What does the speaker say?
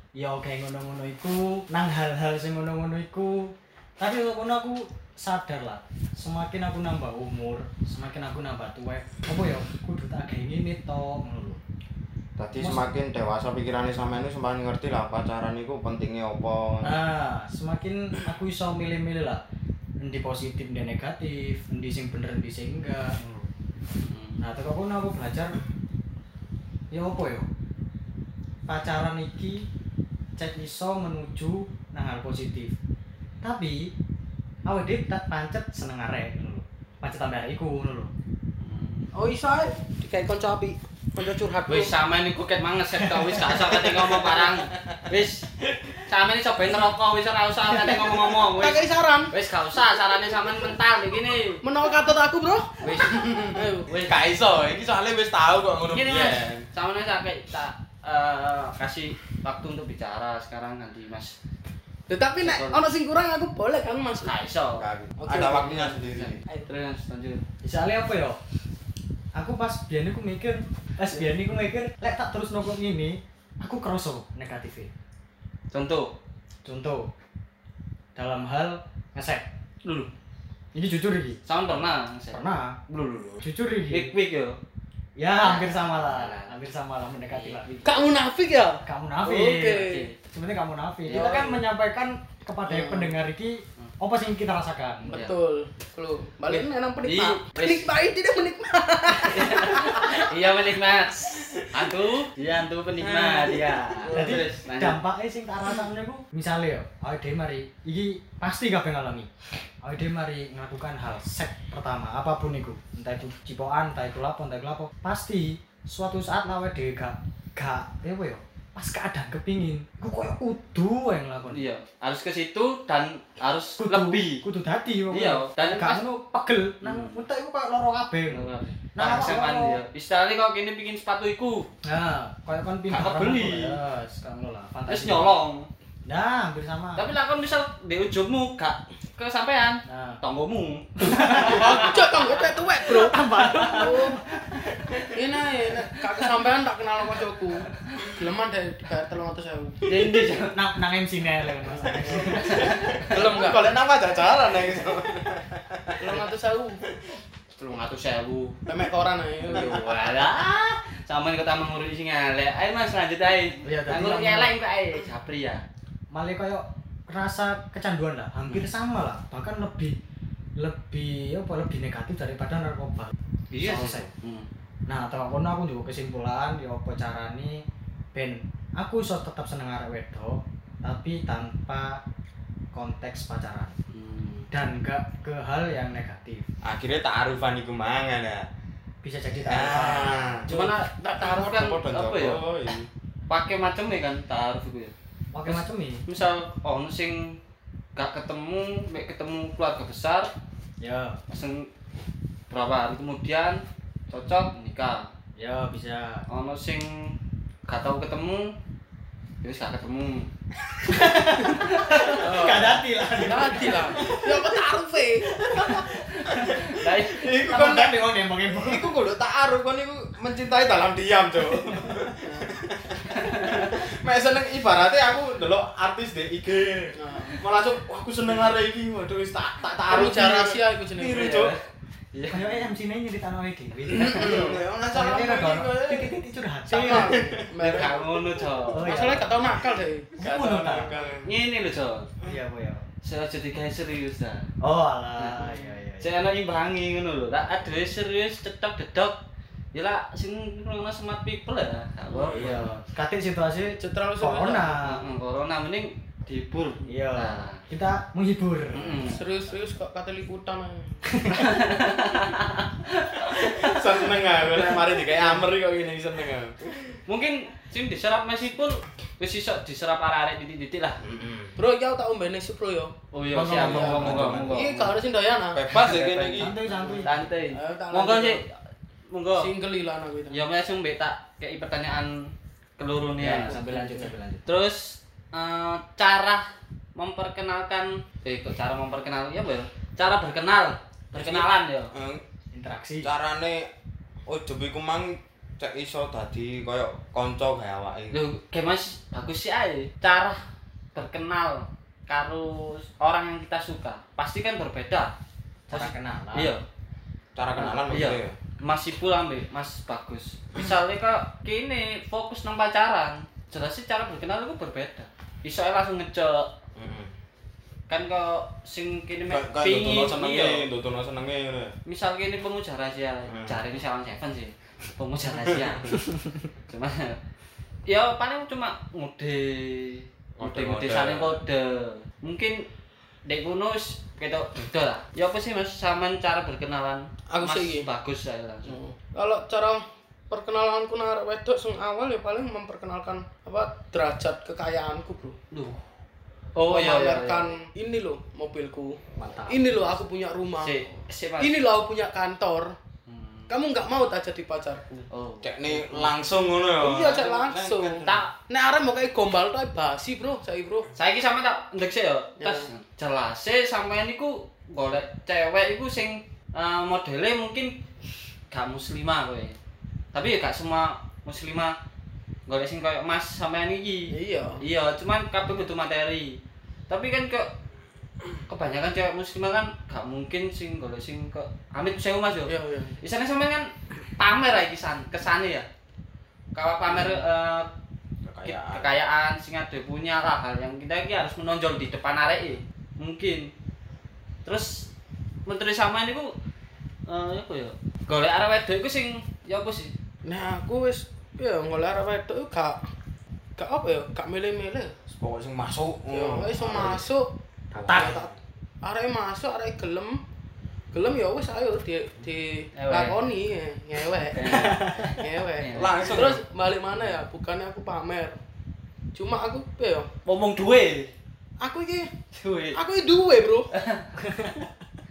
ya kayak ngono-ngono iku nang hal-hal sing ngono-ngono iku tapi kok ngono aku sadar lah semakin aku nambah umur semakin aku nambah tuwek apa ya kudu tak kayak gini tong ngono lho. Dadi Mas- semakin dewasa pikirannya sama ini semakin ngerti lah pacaran itu pentingnya apa. Nah, semakin aku iso milih-milih lah endi positif dan negatif, endi sing bener endi sing enggak. Nah, teko kono aku belajar ya apa ya? Pacaran iki cek iso menuju nang hal positif. Tapi awake dhewe tak pancet seneng arek ngono lho. Pancet tambah arek iku ngono lho. Oh iso ae dikai kanca api, kanca curhat. Wis sama ini kuket manges to wis gak usah kate ngomong barang. Wis sama ini cobain neraka wis ora usah kate ngomong-ngomong wis. Tak kei saran. Wis gak usah sarane sampean mental iki nih. Menawa katut aku, Bro. Wis Ayo. wis Gak iso, iki soalnya wis tahu kok ngono Iya. Gini piye. mas, sama nih saya kayak tak eh, kasih waktu untuk bicara sekarang nanti mas Loh, tapi nek ana sing kurang aku boleh kan Mas. Nah iso Gak- Oke, Ada oke. waktunya sendiri. Ayo. Terus Mas, lanjut Misalnya apa ya? Aku pas biyen aku mikir, pas biyen aku mikir, lek tak terus nongkrong ini, aku kroso negatifnya. Contoh Contoh dalam hal ngesek. Lulu Ini jujur iki. Sama pernah mas Pernah Lulu jujur iki. Wik wik yo Ya hampir sama lah, hampir sama lah mendekati lah. Kak munafik ya? Kamu nafik. Oke. Sebenarnya kamu nafik. Ya, Kita kan iya. menyampaikan kepada Hmm. pendengar iki apa sih yang kita rasakan. Iya. Betul. Klu. Balik Wis. nang Iya, penikmat. wis. Penikmati tidak menikmati. Iya penikmat Antu Iya antu penikmat Iya Jadi Terus lanjut dampaknya sing tak rasakne ku misale yo, awake dhewe mari iki pasti kabeh ngalami. Awake dhewe mari ngelakukan hal sek pertama apapun iku, entah itu cipokan, entah itu lapo, entah itu lapo, pasti suatu saat lah awake dhewe gak gak ya apa yo, pas keadaan kepingin, ku koyo kudu yang nglakoni. Iya harus ke situ dan harus Kudu- lebih kudu dadi pokoknya. Iya, dan pas- gak ngono pegel nang Hmm. utek iku koyo loro kabeh. Nah, Nah, SMA kalau- dia. Istilahnya kalau kini bikin sepatu iku, Nah, koyo kon pindah Gak kebeli. Ya, sekarang lo lah. terus fantasi. nyolong. Nah, hampir sama. Tapi lah kan misal di ujungmu gak kesampaian, nah, tonggomu. Cok tonggo teh tuwek, Bro. tambah Oh. Ini ae nek gak kesampaian tak kenal kancaku. Geleman dari dibayar 300.000. Jadi nang nang MC ne lho Mas. Gelem Enggak. gak? Golek nang pacaran nek iso. 300.000. telung atus sewu. Pemek koran eh. ae. Iya. Yo, Walah, sama kita mengurus sing elek. Ayo Mas lanjut ae. Iya, tadi Ngurus yang- elek kok ae. Japri ya. Malah koyo rasa kecanduan lah, hampir Hmm. sama lah, bahkan lebih lebih apa lebih negatif daripada narkoba. Iya. Selesai. Nah, terus kono aku juga kesimpulan ya apa carane ben aku iso tetap seneng arek wedok tapi tanpa konteks pacaran dan gak ke hal yang negatif. Akhirnya taarufan iku mangan ya. Bisa jadi tak. Ah. Cuman ah, tak taruh kan apa ya? Oh, iya. Pakai macam ya kan taruh iku ya. Oke macam ini. Misal ono sing gak ketemu, mek ketemu keluarga besar, Ya, sing berapa hari kemudian cocok nikah. ya bisa. ono sing gak tau ketemu ya wis gak ketemu Oh. Gak dati lah. Dadi lah. Ya apa tarufe? Lah, Iku kan Kan nek- dati kok nembong-nembong. iku kudu taaruf kan iku mencintai dalam diam, Cuk. Mek seneng ibaratnya aku ndelok artis di IG. Ah. Malah langsung "Wah, aku seneng arek iki. Waduh wis tak tak taaruf Ruja rahasia iku jenenge. Tiru, Cuk. iya Kayaknya MC ne nyeritakno awake dhewe. Ya, ono salah Kayaknya aku rada- iki, koyo- titik-titik curhat. Iya, Sama. gak ngono jo Oh, iya. Masalahnya gak tau nakal deh. Gak Ngono tau ta? nakal. ngene lho jo Iya, Bu ya. saya jadi kayak serius dah Oh, alah, iya iya. iya. saya anak imbangi ngono lho tak ada serius cetok dedok ya lah sing ngono smart people ya gak Oh, apa iya. Katin situasi Cuk, terlalu semangat. corona. corona mending dihibur Iya. Nah. Kita menghibur. Mm-mm. Serius-serius kok katilikutan ae. Seneng aku nek mari dikai amer kok ngene seneng aku. mungkin sing diserap Messi pun wis iso diserap arek-arek titik-titik lah Bro, iki aku tak ombene sup bro yo. oh iya Monggo, siap monggo, monggo monggo monggo. monggo Iki gak harus doyan ah. Bebas ya kene iki. Santuy santuy. santai Ayo, tak monggo lanjut. sih monggo. Single ilan aku itu. Ya langsung mbek tak kayak pertanyaan kelurune ya. Ya, sambil lanjut, sambil lanjut. Terus eh, cara memperkenalkan eh kok cara memperkenalkan ya, Bu. ya? Cara berkenal, perkenalan ya. Eh, Interaksi. carane ojo iku mang cek iso dadi koyo kanca gawe awake. Lho, gemas bagus sih ae. Cara berkenal karo orang yang kita suka pasti kan berbeda. Cara Pasti- kenalan. Iya. Cara kenalan iya. maksudnya. ya. Mas Ipul ambil Mas Bagus. Misalnya kok kini fokus nang pacaran, jelas sih cara berkenal itu berbeda. Iso ae langsung ngecek Heeh. kan kok sing kini mek Kayak kayak pingin dudono senenge, iya. dudono senenge ngono. ya. Misal kini pemuja rahasia, Hmm. cari ini Salon Seven sih. Pemuja rahasia. cuma ya paling cuma ngode ngode ngode Ngode-ngode. saling kode. Mungkin dek kunus ketok beda lah. Ya apa sih Mas sampean cara berkenalan? Aku Mas sih iki. Bagus saya langsung. Hmm. Kalau cara perkenalanku nang arek wedok sing awal ya paling memperkenalkan apa derajat kekayaanku, Bro. Duh. Oh iya iya. iya. Memamerkan ini loh mobilku. Mantap. Ini loh aku punya rumah. Si, si Mas. Ini loh aku punya kantor. Hmm. Kamu nggak mau tak jadi pacarku? Oh. Cek ni langsung ngono ya. Iya, cek langsung. Tak Nek arek mau kayak gombal tuh basi, Bro. Saya, Bro. saiki sampe tak ndek sik ya. Ya. Tes jelase sampean iku golek cewek iku sing eh, modele mungkin gak muslimah kowe. Tapi ya gak semua muslimah golek sing koyo Mas sampean iki. Iya. Iya, cuman kabeh butuh materi. Tapi kan kok kebanyakan cewek muslimah kan gak mungkin sing golek sing kok amit sewu Mas yo. Iya, iya. Isane sampean kan pamer ae kesan kesane ya. Kalau pamer eh, ki- Kekayaan. kekayaan sing ade punya lah hal yang kita iki harus menonjol di depan arek iki. Mungkin. Terus menteri sampean niku eh apa ya? Golek arek wedok iku sing ya apa sih? Nah, aku wis ya ngoleh arek wedok tuh gak gak apa ya, gak milih-milih. Pokok sing masuk. Ya, ngono. iso masuk. Datang. Arek masuk, arek gelem. Gelem ya wis ayo di di Ngewek. lakoni ngewek. ngewek. Langsung. Terus balik mana ya? Bukannya aku pamer. Cuma aku apa ya? Ngomong duwe. Aku iki Duwe. aku iki duwe, Bro.